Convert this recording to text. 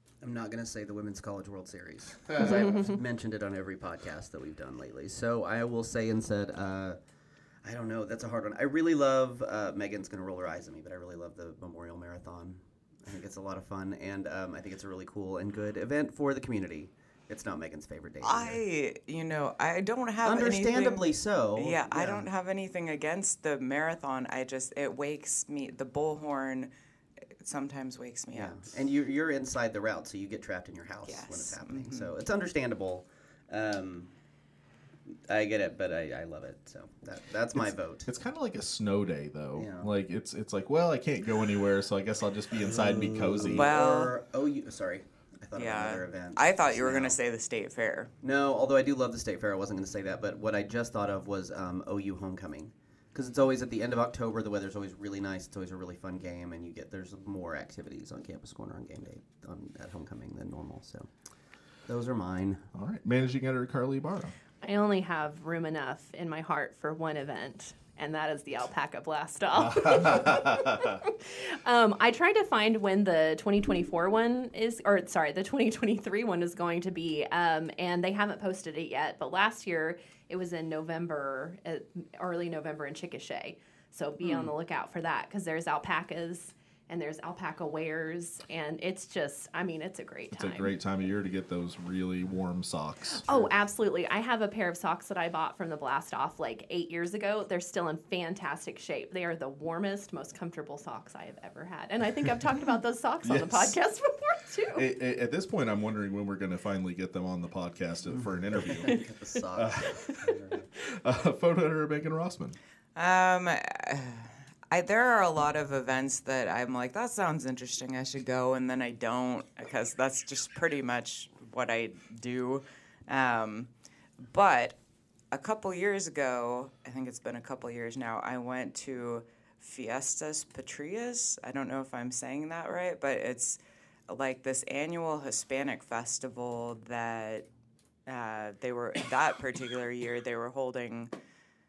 I'm not going to say the Women's College World Series because I've mentioned it on every podcast that we've done lately. So I will say instead, uh, I don't know. That's a hard one. I really love. Uh, Megan's going to roll her eyes at me, but I really love the Memorial Marathon. I think it's a lot of fun, and um, I think it's a really cool and good event for the community. It's not Megan's favorite day. I, you know, I don't have Understandably anything, so. Yeah, I don't have anything against the marathon. I just it wakes me. The bullhorn sometimes wakes me Yeah, up. and you, you're inside the route, so you get trapped in your house when it's Yes, happening. mhm. So it's understandable. Um, I get it, but I, I love it. So that that's my vote. It's kind of like a snow day, though. Yeah. Like it's it's like, well, I can't go anywhere, so I guess I'll just be inside and be cozy. Well- or oh, you sorry, I thought of Yeah, another event. I thought you were gonna say the state fair. no. Although I do love the state fair, I wasn't going to say that. But what I just thought of was um, OU homecoming, because it's always at the end of October. The weather's always really nice. It's always a really fun game, and you get there's more activities on Campus Corner on game day on at homecoming than normal. So those are mine. All right, managing editor Carly Ibarra. I only have room enough in my heart for one event, and that is the alpaca blast off. um, I tried to find when the 2024 one is, or sorry, the 2023 one is going to be, um, and they haven't posted it yet. But last year it was in November, uh, early November in Chickasha. So be on the lookout for that because there's alpacas and there's alpaca wares, and it's just, I mean, it's a great It's a great time of year to get those really warm socks. Oh, absolutely. I have a pair of socks that I bought from the blast off like eight years ago. They're still in fantastic shape. They are the warmest, most comfortable socks I have ever had. And I think I've talked about those socks on the podcast before, too. A- a- At this point, I'm wondering when we're going to finally get them on the podcast for an interview. Get the socks. uh, photo editor Megan Rossman. Um, I there are a lot of events that I'm like that sounds interesting. I should go, and then I don't because that's just pretty much what I do. Um, but a couple years ago, I think it's been a couple years now. I went to Fiestas Patrias. I don't know if I'm saying that right, but it's like this annual Hispanic festival that uh, they were that particular year they were holding